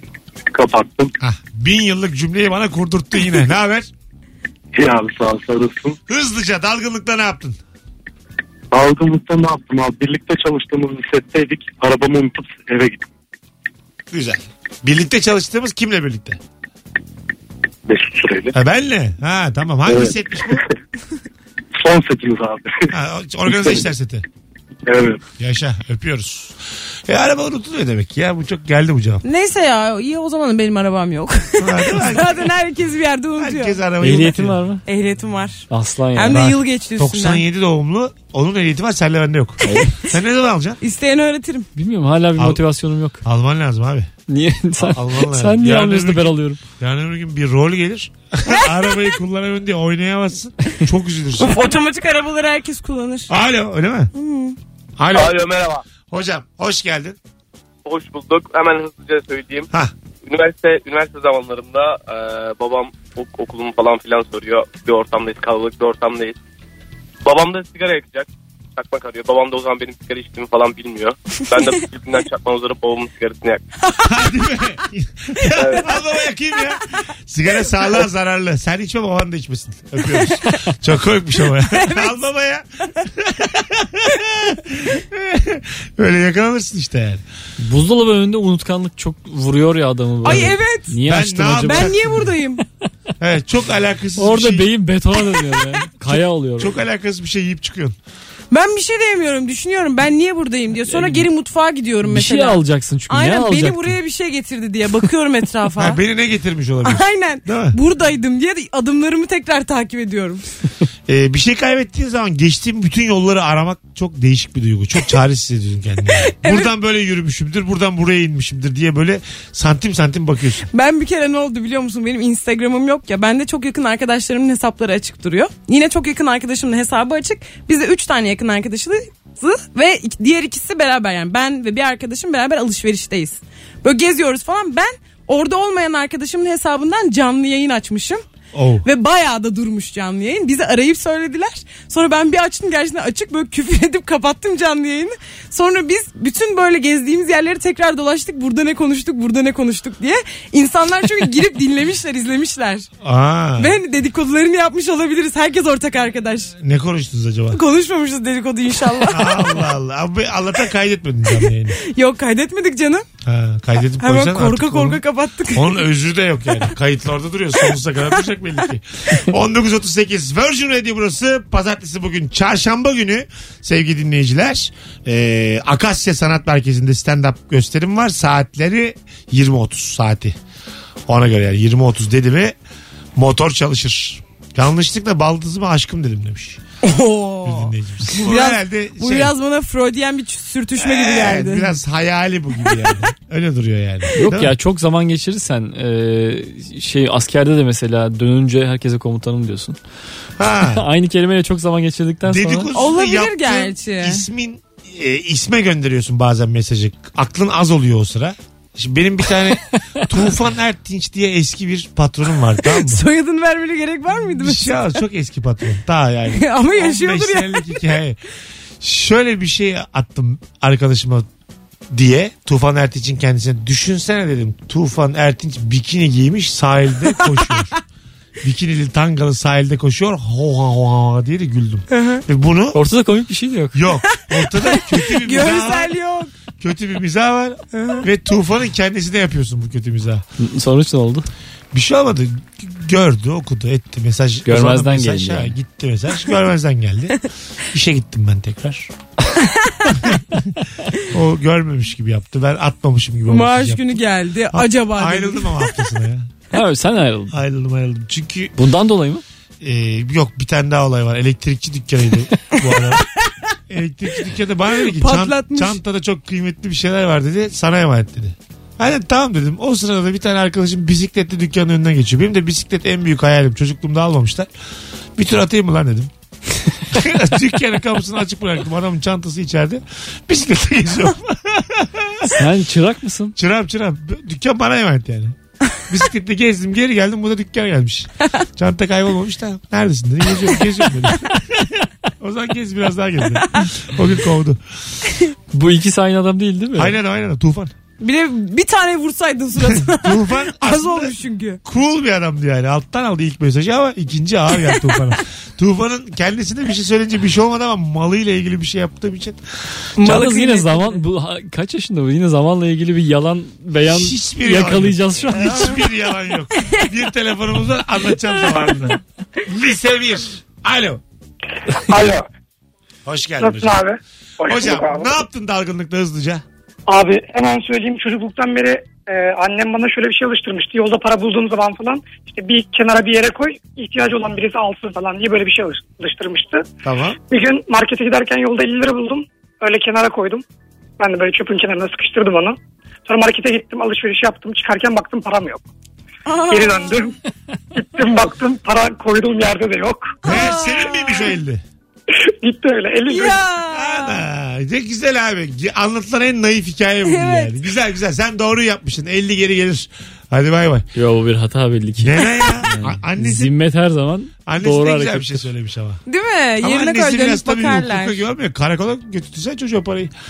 kapattım. Hah, bin yıllık cümleyi bana kurdurttun yine. Ne haber? İyi abi sağ ol sarılsın. Hızlıca dalgınlıkta ne yaptın? Dalgınlıkta ne yaptım abi? Birlikte çalıştığımız bir setteydik. Arabamı unutup eve gittim. Güzel. Birlikte çalıştığımız kimle birlikte? Mesut Süreyli. Ha, benle. Ha tamam. Hangi Evet. setmiş bu? Son setimiz abi. Ha, organize işler seti. evet. Yaşa öpüyoruz. E araba unutuluyor demek ki ya. Bu çok geldi bu cevap. Neyse ya iyi o zaman benim arabam yok. Ha, değil mi? Zaten herkes bir yerde unutuyor. Herkes arabayı Ehliyetin unutuyor. var mı? Ehliyetim var. Aslan ya. Hem de var. yıl geçti üstünden. 97 doğumlu. Onun ehliyeti var. Senle bende yok. Sen ne zaman alacaksın? İsteyeni öğretirim. Bilmiyorum hala bir Al- motivasyonum yok. Alman lazım abi. Niye? Sen, Al- al vallahi. sen niye Yarın alıyorsun da öbür ben gün- alıyorum? Yani öbür gün bir rol gelir. Arabayı kullanamıyorsun diye oynayamazsın. Çok üzülürsün. Of otomatik arabaları herkes kullanır. Alo öyle mi? Alo. merhaba. Hocam hoş geldin. Hoş bulduk. Hemen hızlıca söyleyeyim. Hah. Üniversite üniversite zamanlarında e, babam ok- okulumu falan filan soruyor. Bir ortamdayız, kalabalık bir ortamdayız. Babam da sigara yakacak. Çakmak arıyor. Babam da o zaman benim sigara içtiğimi falan bilmiyor. Ben de cebimden çakmağı uzarıp babamın sigarasını yak. Hadi be. Al baba yakayım ya. Sigara sağlığa zararlı. Sen içme baban da içmesin. Öpüyoruz. Çok komikmiş ama ya. Al baba ya. Öyle yakalanırsın işte yani. Buzdolabı önünde unutkanlık çok vuruyor ya adamı böyle. Ay evet. Niye Ben ne açtım acaba? Ben niye buradayım? Evet, çok alakasız Orada bir şey. beyin betona dönüyor ya. Kaya oluyor. Çok alakasız bir şey yiyip çıkıyorsun. Ben bir şey demiyorum. Düşünüyorum ben niye buradayım diye. Sonra geri mutfağa Ee, gidiyorum bir mesela. şey alacaksın çünkü. ne Aynen alacaktın? beni buraya bir şey getirdi diye bakıyorum etrafa. Ha, beni ne getirmiş olabilir? Aynen. Değil mi? Buradaydım diye de adımlarımı tekrar takip ediyorum. Ee, bir şey kaybettiğin zaman geçtiğin bütün yolları aramak çok değişik bir duygu. Çok çaresiz hissediyorsun kendini. Buradan böyle yürümüşümdür, buradan buraya inmişimdir diye böyle santim santim bakıyorsun. Ben bir kere ne oldu biliyor musun? Benim Instagram'ım yok ya. Bende çok yakın arkadaşlarımın hesapları açık duruyor. Yine çok yakın arkadaşımın hesabı açık. Biz de 3 tane yakın arkadaşımız ve ik- diğer ikisi beraber yani ben ve bir arkadaşım beraber alışverişteyiz. Böyle geziyoruz falan. Ben orada olmayan arkadaşımın hesabından canlı yayın açmışım. Oh. Ve bayağı da durmuş canlı yayın. Bizi arayıp söylediler. Sonra ben bir açtım gerçekten açık böyle küfür edip kapattım canlı yayını. Sonra biz bütün böyle gezdiğimiz yerleri tekrar dolaştık. Burada ne konuştuk, burada ne konuştuk diye. İnsanlar çünkü girip dinlemişler, izlemişler. Aa, Ve hani dedikodularını yapmış olabiliriz. Herkes ortak arkadaş. Ne konuştunuz acaba? Konuşmamışız dedikodu inşallah. Allah Allah. Abi Allah'tan kaydetmedin canlı yayını. Yok kaydetmedik canım. Ha, kaydedip Hemen koysan korka artık korka onun- kapattık. Onun özrü de yok yani. Kayıtlarda duruyor. Sonsuza kadar duracak belli ki. 19.38 Virgin Radio burası. Pazartesi bugün. Çarşamba günü sevgili dinleyiciler. E, Akasya Sanat Merkezi'nde stand-up gösterim var. Saatleri 20.30 saati. Ona göre yani 20.30 dedi mi motor çalışır. Yanlışlıkla baldızıma aşkım dedim demiş. Bir Oo. dinleyicimiz. Bu Bu biraz, herhalde bu şey- biraz bana Freudian bir sürtüşme gibi Evet, geldi. Ee, Biraz hayali bu gibi yani. Öyle duruyor yani. Yok Değil ya mi? çok zaman geçirirsen e, şey askerde de mesela dönünce herkese komutanım diyorsun. Ha. Aynı kelimeyle çok zaman geçirdikten sonra Dedikodusunu Olabilir yaptığın gerçi. Ismin e, isme gönderiyorsun bazen mesajı. Aklın az oluyor o sıra. Şimdi benim bir tane Tufan Ertinç diye eski bir patronum var tamam mı? Soyadını vermeli gerek var mıydı? Bir şey al, çok eski patron. Daha yani. Ama 15 yaşıyordur ya. senelik hikaye. Şöyle bir şey attım arkadaşıma diye Tufan Ertinç'in kendisine düşünsene dedim. Tufan Ertinç bikini giymiş sahilde koşuyor. Bikinili tangalı sahilde koşuyor. Hoha hoha diye de güldüm. Ve bunu ortada komik bir şey de yok. Yok. Ortada kötü bir mizah var. Görsel yok. Kötü bir mizah var. ve tufanın kendisine yapıyorsun bu kötü mizahı. Sonuç ne oldu? Bir şey olmadı. Gördü, okudu, etti. Mesaj. Görmezden o zaman mesaj, geldi ha, yani. Gitti mesaj. Görmezden geldi. İşe gittim ben tekrar. o görmemiş gibi yaptı. Ben atmamışım gibi. o mesajı Maaş yaptı. günü geldi. Ha, Acaba dedim. Ayrıldım ama haftasına ya. Ha, sen ayrıldın. Ayrıldım ayrıldım. Çünkü Bundan dolayı mı? e, yok bir tane daha olay var. Elektrikçi dükkanıydı bu adam. Elektrikçi dükkanı bana dedi ki "Çan- Patlatmış. çantada çok kıymetli bir şeyler var dedi. Sana emanet dedi. Hani tamam dedim. O sırada da bir tane arkadaşım bisikletli dükkanın önünden geçiyor. Benim de bisiklet en büyük hayalim. Çocukluğumda almamışlar. Bir tur atayım mı lan dedim. Dükkanın kapısını açık bıraktım. Adamın çantası içeride. Bisikletle geziyorum. Sen çırak mısın? Çırap çırap. Dükkan bana emanet yani. Bisikletle gezdim geri geldim bu da dükkan gelmiş. Çanta kaybolmamış da neredesin dedi. Geziyorum geziyorum dedi. o zaman gez biraz daha gez dedi. O gün kovdu. Bu ikisi aynı adam değil değil mi? Aynen aynen tufan. Bir de bir tane vursaydın suratına. Tufan Az aslında olmuş çünkü. cool bir adamdı yani. Alttan aldı ilk mesajı ama ikinci ağır geldi Tufan'a. Tufan'ın kendisine bir şey söyleyince bir şey olmadı ama malıyla ilgili bir şey yaptığım için Yalnız yine kıymetli. zaman bu ha- kaç yaşında bu? Yine zamanla ilgili bir yalan beyan Hiçbir yalan yakalayacağız şu an. hiçbir yalan yok. Bir telefonumuz var anlatacağım zamanında. Lise 1. Alo. Alo. Hoş geldin Nasılsın hocam. abi? Hoş Hocam bulduk abi. ne yaptın dalgınlıkla hızlıca? Abi hemen söyleyeyim çocukluktan beri e, annem bana şöyle bir şey alıştırmıştı. Yolda para bulduğum zaman falan işte bir kenara bir yere koy ihtiyacı olan birisi alsın falan diye böyle bir şey alış- alıştırmıştı. Tamam. Bir gün markete giderken yolda 50 lira buldum. Öyle kenara koydum. Ben de böyle çöpün kenarına sıkıştırdım onu. Sonra markete gittim alışveriş yaptım. Çıkarken baktım param yok. Aa. Geri döndüm. gittim baktım para koyduğum yerde de yok. Meğer senin miymiş o elli? Gitti öyle 50 lira. Ya. Ana, ne güzel abi. Ge- Anlatılan en naif hikaye bu Evet. yani. Güzel güzel. Sen doğru yapmışsın. 50 geri gelir. Hadi bay bay. Yo bu bir hata belli ki. Neden ya? A- annesi, Zimmet her zaman annesi doğru ne güzel hareket. bir şey söylemiş ama. Değil mi? Ama Yerine koy annesi biraz dönüp tabii bakarlar. hukuka görmüyor. Karakola götürsen çocuğa parayı.